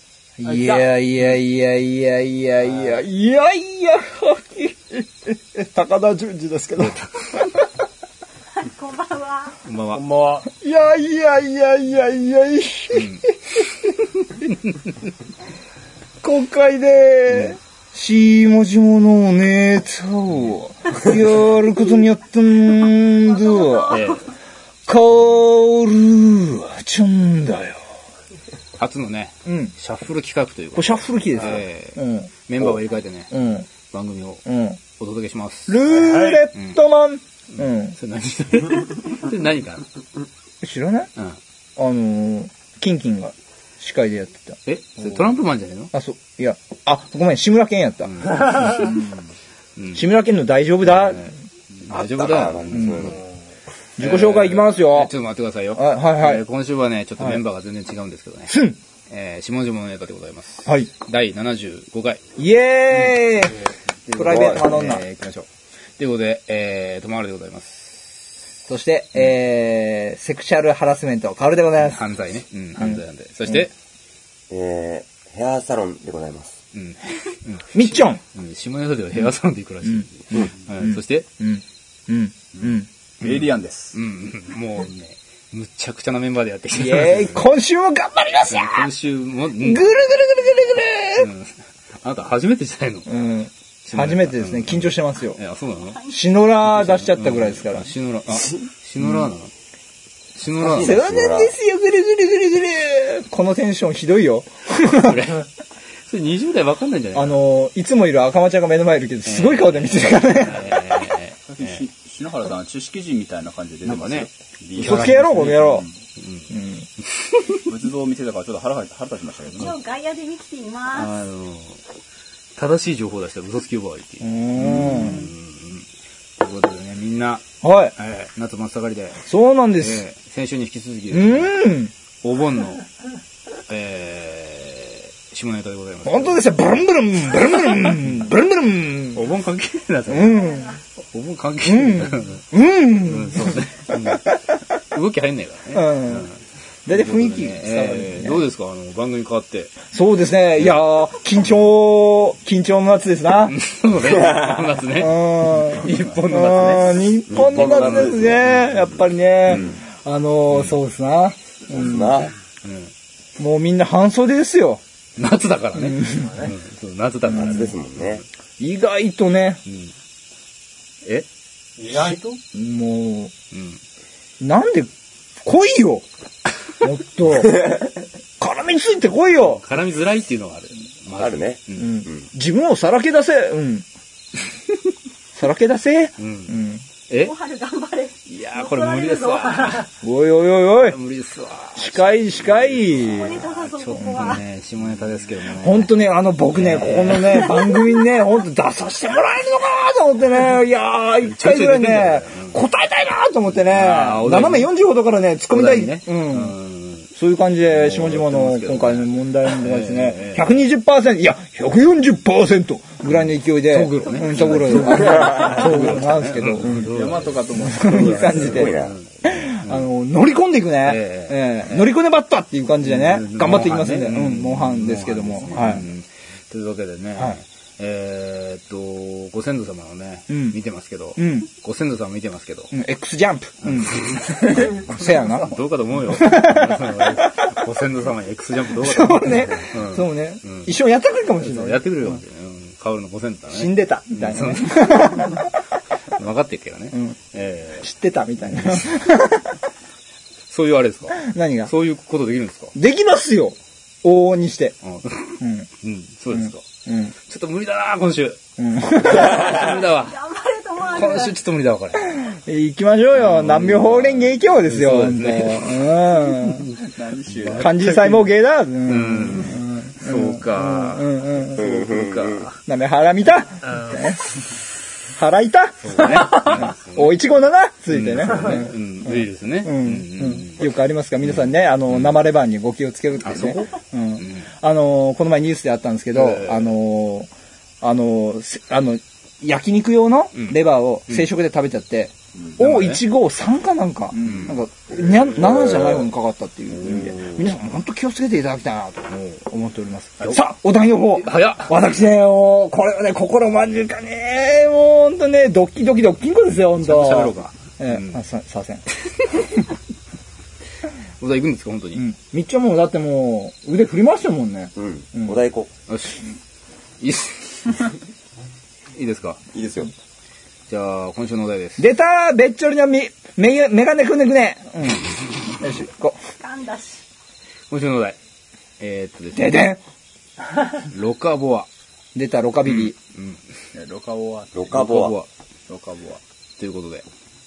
いやいやいやいやいやいや、いやいや、高田純次ですけど。こんばんは。こんばんこは。んばんは。いやいやいやいやいやいや。今回で、しもじものネタをやることにやったんだ。ええ、カールちゃんだよ。初のね、うん。こシャッフル企画というこれとシャッフルキーで、でえすよ。うん。えメンバーを入れ替えてね、うん。番組をうん。お届けします。ルーレットマン。うん。それ何 それ何かな知らないうん。あのー、キンキンが司会でやってた。えそれトランプマンじゃねえのあ、そう、いや、あ、ごめん、志村けんやった。うん志村けんの大丈夫だ。大丈夫だよ。そうえいうの。自己紹介いきますーよち。ょっと待ってくださいよ。あはいはいえー今週はね、ちょっとメンバーが全然違うんですけどね。ふんえー、下々のネタでございます。はい。第75回。イエーイプライベート頼んだえ。ー、行きましょう。ということで、えー、とまるでございます。そして、えー、セクシャルハラスメント、カオルでございます。犯罪ね。うん、犯罪犯罪。そして、えー、ヘアサロンでございます。うん。みっちょんうん下ネタではヘアサロンで行くらしい。うん。そして、うん、うん、うん。エイリアンです。うん、うんもうね、むちゃくちゃなメンバーでやってきてイエーイ今週も頑張りますよ今週も、うんぐるぐるぐるぐるうんあなた初めてじゃないのぐるうん。初めてですね、緊張してますよ。え、あ、そうなのシノラ出しちゃったぐらいですからあ。シノラ、あ、シノラーなのシノラそうーななんですよ、ぐるぐるぐるぐるこのテンションひどいよ。のこれ。 それ20代わかんないんじゃないあのー、いつもいる赤間ちゃんが目の前いるけど、すごい顔で見てるからね。えーえひ篠原さんは知識人みたいな感じで出てますよ。なんか嘘つけやろ、この野郎。仏像を見せたからちょっと腹が腹立ちましたけどね今。日外野で見きていーまあの、正しい情報を出したら嘘つき呼ばわりっていうう。ん。ということでね、みんな、はい。えー夏真っ盛りで、そうなんでえす。ー先週に引き続きですうね、ん。お盆の、えー、下ネタでございます。本当ですよ、ブルンブルン、ブルンブル ン、ブルンブルン。お盆関係ないな、それうん。お盆関係ないな。うん。うんそうね。うん動き入んないからね。うん。だいたい雰囲気が伝わるんでえすーねどうですかあの、番組変わって。そうですね。いやー、緊張、緊張の夏ですな。うん。そうね。 夏ね。日本の夏ね。うん日本の夏ですね。やっぱりね。あのー、そうですな。まあ、もうみんな半袖ですよ。夏だからね。うんそう夏だからでね。すもんね。意外とね、え意外ともうん。う、なんで、来いよもっ と、絡みついて来いよ、絡みづらいっていうのがある。まずある。ね。うん、自分をさらけ出せうん。 さらけ出せう。うんん。えす。おはる頑張れ。いやー、これ無理ですわ。おいおいおいおい、無理ですわ。近い近小い。ネタさそう、ちょこっことは。ね、下ネタですけどもね。ほんとね、あの僕ね、ここの ね、番組にね、ほんと出させてもらえるのかなと思ってね、いやー、一回ぐらいね、答えたいなと思ってね、あーお題斜め45度からね、突っ込おみた題い。にね。うん。うんそういう感じで、下々の今回の問題のですね、120%、いや、140%ぐらいの勢いで、ぐろねうん、トグロ、 トグロなんですけど、うん山とかとも。そう いう感じすごいで、な。あの、乗り込んでいくね、えええ乗り込ねバッターっていう感じでねう、ん頑張っていきますんで、うモンハンねん、モンハンですけども、はうい。んというわけでね、はいえーっと、ご先祖様のね、うん見てますけど、うんご先祖様見てますけ ど、うん、X ジャンプ。うん。せやな。どうかと思うよ。 ご先祖様に X ジャンプどうかと そ思ううねう。んそうねうん。一生やってくるかもしれなやい。ってくれるよ、うん、カオルのご先祖だ死ね。んでた、みたいなね。分かってるけどね、えー知ってた、みたいな。そういうあれですか何がそういうことできるんですかできますよ往々にして。うん、うんうん。そうですか、うん。ちょっと無理だな、今週。ん無理だわ。頑張れともある。 今週ちょっと無理だわ、これ。行きましょうよ。難病法連芸協ですよ。そうでうすね何週ん。漢字細胞芸だ。うん。ううんん。そうか。うん。そうか。なめ腹見た腹いたそうね。 おいちごだなついてね。うん、いいですね。うんうんよくありますか皆さんね、あの、生レバーにご気をつけるっていうね。うんあの、この前ニュースであったんですけどえ、えあの、あの、せあの、焼肉用のレバーを生食で食べちゃって、 O153 かなんか、んなんか、にゃ7じゃない方にかかったっていう意味で、皆さん本当気をつけていただきたいなと思っております。さあ、お題予報早っ私ね、もう、これはね、心間近に、もう本当ね、ドッキドキドッキンコですよ、本当ちゃんと喋ろうか。ええ、あさ、させん。お題行くんですか、本当に。うん。みっちゃんもうだってもう、腕振りましたもんね。うん。うんお題行こよし。いいっす。 いいですか。う。いいですよ。じゃあ、今週のお題です。出たーべっちょりのみ、め、メガネくんでくね。うん。よし、こう。噛んだし。今週のお題。えー、っとですでね。でんロカボア。出た、ロカビリー。えロカボア。ロカボア。ロロカボア。ということで。